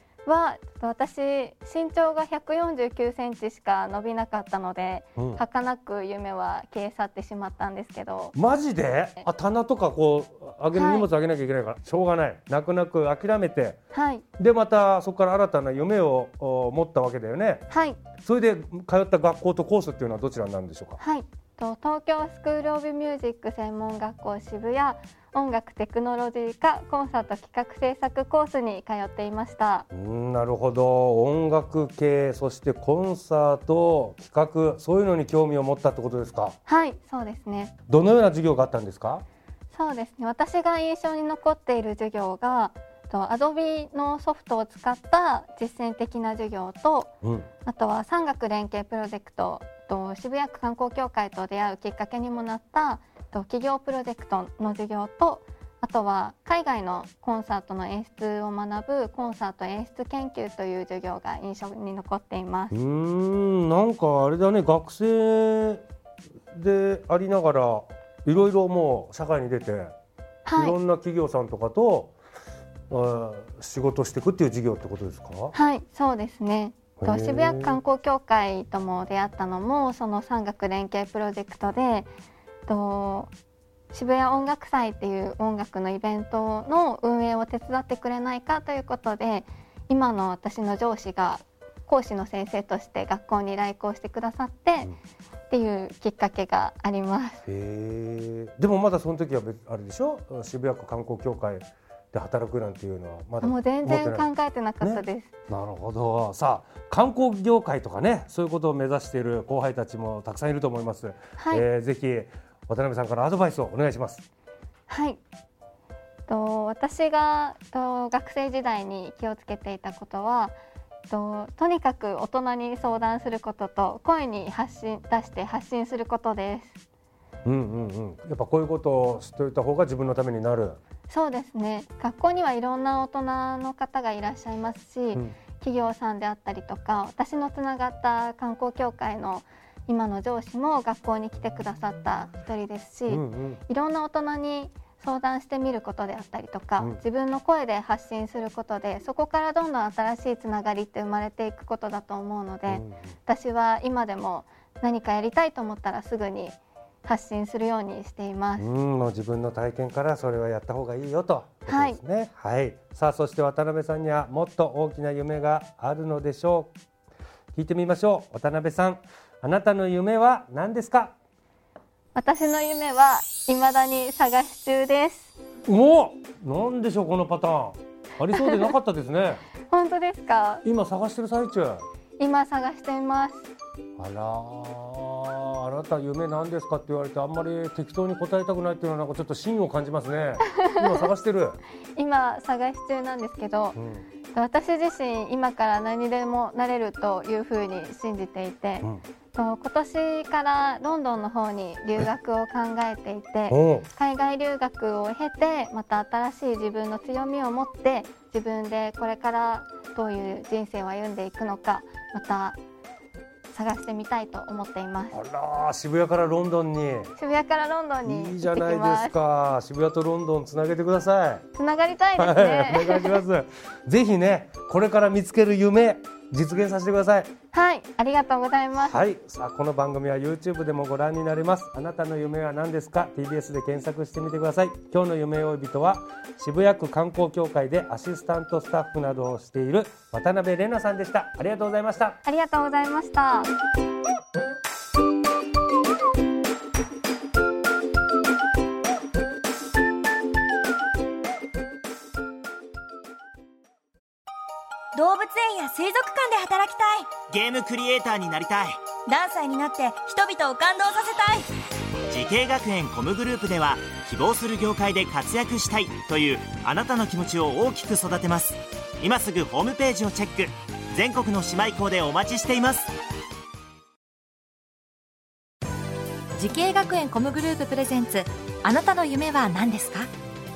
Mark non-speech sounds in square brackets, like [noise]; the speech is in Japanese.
はちょっと私身長が149センチしか伸びなかったので、うん儚く夢は消え去ってしまったんですけどマジであ棚とかこう上げるはい荷物上げなきゃいけないから、しょうがない泣く泣く諦めてはいでまたそこから新たな夢をお持ったわけだよねはいそれで通った学校とコースっていうのはどちらになるんでしょうかはいとと東京スクール・オブ・ミュージック専門学校渋谷音楽テクノロジー科コンサート企画制作コースに通っていましたうんなるほど音楽系そしてコンサート企画そういうのに興味を持ったってことですかはいそうですねどのような授業があったんですかそうですね私が印象に残っている授業がと Adobe のソフトを使った実践的な授業とうんあとは産学連携プロジェクトと渋谷区観光協会と出会うきっかけにもなったと企業プロジェクトの授業とあとは海外のコンサートの演出を学ぶコンサート演出研究という授業が印象に残っていますうー。んなんかあれだね学生でありながらいろいろもう社会に出て、い、はろい、んな企業さんとかと、えー仕事していくっていう事業ってことですかはい、そうですね。へとー渋谷区観光協会とも出会ったのもその産学連携プロジェクトでと渋谷音楽祭っていう音楽のイベントの運営を手伝ってくれないかということで今の私の上司が講師の先生として学校に来校してくださって、うんっていうきっかけがあります。へえでもまだその時は別あれでしょ渋谷区観光協会で働くなんていうのはまだもう全然思ってない考えてなかったです。なるほどさあ観光業界とかねそういうことを目指している後輩たちもたくさんいると思います、はい、えーぜひ渡辺さんからアドバイスをお願いしますはい。と私がと学生時代に気をつけていたことはととにかく大人に相談することと声に発信出して発信することです。うんうんうん、やっぱこういうことを知っておいた方が自分のためになる。そうですね。学校にはいろんな大人の方がいらっしゃいますし、ん企業さんであったりとか、私のつながった観光協会の今の上司も学校に来てくださった一人ですし、うんうん、いろんな大人に相談してみることであったりとか、うん自分の声で発信することでそこからどんどん新しいつながりって生まれていくことだと思うので、うん私は今でも何かやりたいと思ったらすぐに発信するようにしています。うん、もう自分の体験からそれはやった方がいいよということですね。はい、さあ、そして渡辺さんにはもっと大きな夢があるのでしょう。聞いてみましょう。渡辺さん、あなたの夢は何ですか。私の夢は未だに探し中です。もう、なんでしょう、このパターン。ありそうでなかったです [laughs] ね。本当ですか？今探してる最中。あ今探しています。らー、あなた夢何ですかって言われて、あんまり適当に答えたくないっていうのは、なんかちょっと芯を感じます [laughs] ね。今探してる。今探し中なんですけど、うん私自身今から何でもなれるというふうに信じていて、うんと今年からロンドンの方に留学を考えていておう海外留学を経てまた新しい自分の強みを持って自分でこれからどういう人生を歩んでいくのかまた探してみたいと思っていますあらー渋谷からロンドンに渋谷からロンドンにいいじ行ゃってないきまですすか渋谷とロンドンつなげてくださいつながりたいです [laughs] はいお願いしねますぜひねこれから見つける夢実現させてくださいはいありがとうございますはいさあこの番組は YouTube でもご覧になれますあなたの夢は何ですか TBS で検索してみてください今日の夢追い人は渋谷区観光協会でアシスタントスタッフなどをしている渡辺玲奈さんでしたありがとうございましたありがとうございました動物園や水族館で働きたいゲームクリエイターになりたい何歳になって人々を感動させたい時系学園コムグループでは希望する業界で活躍したいというあなたの気持ちを大きく育てます今すぐホームページをチェック全国の姉妹校でお待ちしています時系学園コムグループプレゼンツあなたの夢は何ですか